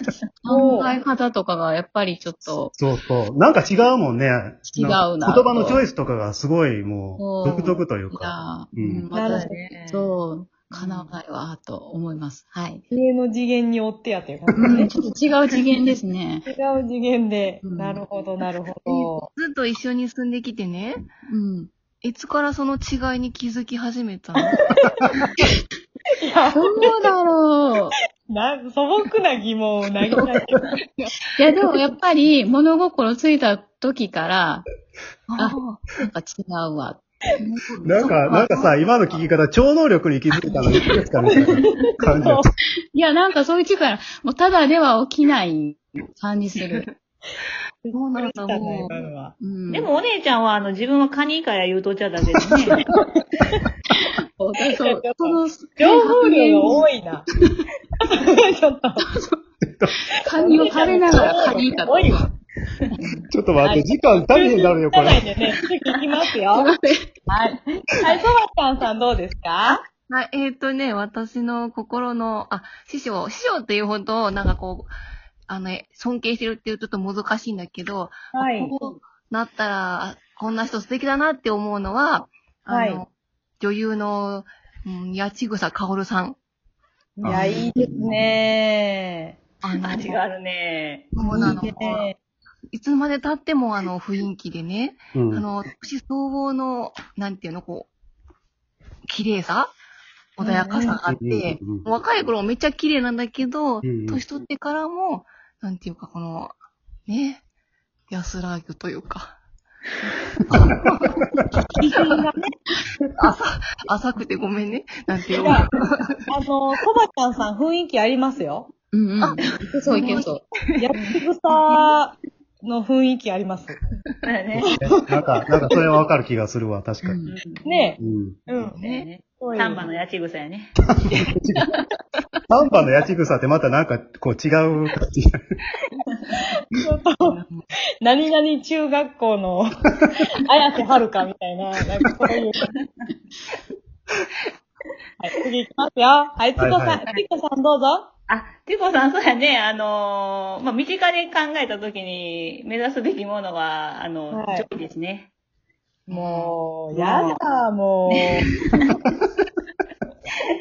おう考え方とかがやっぱりちょっと、そうそう。なんか違うもんね。違うな言葉のチョイスとかがすごいもう、うん独特といういか。や、ううんん、なるほ私どそう、叶わないわ、と思います。はい。家の次元に追ってやってる感じうんちょっと違う次元ですね。違う次元で。うんなるほど、なるほど。ずっと一緒に住んできてね、うん。いつからその違いに気づき始めたのいや、どうだろう。な、素朴な疑問を投げかけて。いや、でもやっぱり物心ついた時から、あなんか違うわ。なんか、なんかさ、今の聞き方、超能力に気づいたのに気づいたみたいな感じだった。いや、なんかそういう力、もうただでは起きない感じする。そうなんだ、もう。は。うん、 でもお姉ちゃんは、あの、自分はカニ以下や言うとっちゃったけどね。そう、そうその、情報量が多いな。 ちょっと。カニを食べながらカニだと多。いわ。ちょっと待って、時間足りへんなるよ、こじゃないれ。んでね、次行きますよ。はい。はい、そばちゃんさんどうですかはい、えっ、ー、とね、私の心の、あ、師匠、師匠っていうほど、なんかこう、あの、え尊敬してるっていうとちょっと難しいんだけど、はい。こうなったら、あこんな人素敵だなって思うのは、あの、はい女優の、うん、八千草薫さん。いや、いいですねあの、味があるね。そうなのいいねいつまで経ってもあの雰囲気でね、うあん。の、年相応の、なんていうの、こう、綺麗さ穏やかさがあっうんうんて、うんうんうんもう若い頃めっちゃ綺麗なんだけど、んうん年取ってからも、なんていうか、この、ね、安らぎとい うか。 浅、浅くてごめんね。なんていういやか。あの、そばちゃんさん雰囲気ありますよ。うんうん。いけそういけそう。やき草の雰囲気あります。そうやね。なんか、なんかそれはわかる気がするわ、確かうに。んねうん。え。うん。ね。そういう丹波の八千草やね。丹波の八千草ってまたなんか、こう違う感じ。何々中学校の 綾瀬はるかみたいな、なんかそういう。はい、次いきますよ。はい、つこはさん、いつこさんどうぞ。あ、てこさん、そうやね。あのーまあ、身近で考えたときに目指すべきものは、あの、はい上位ですね。もう、やだ、もう。や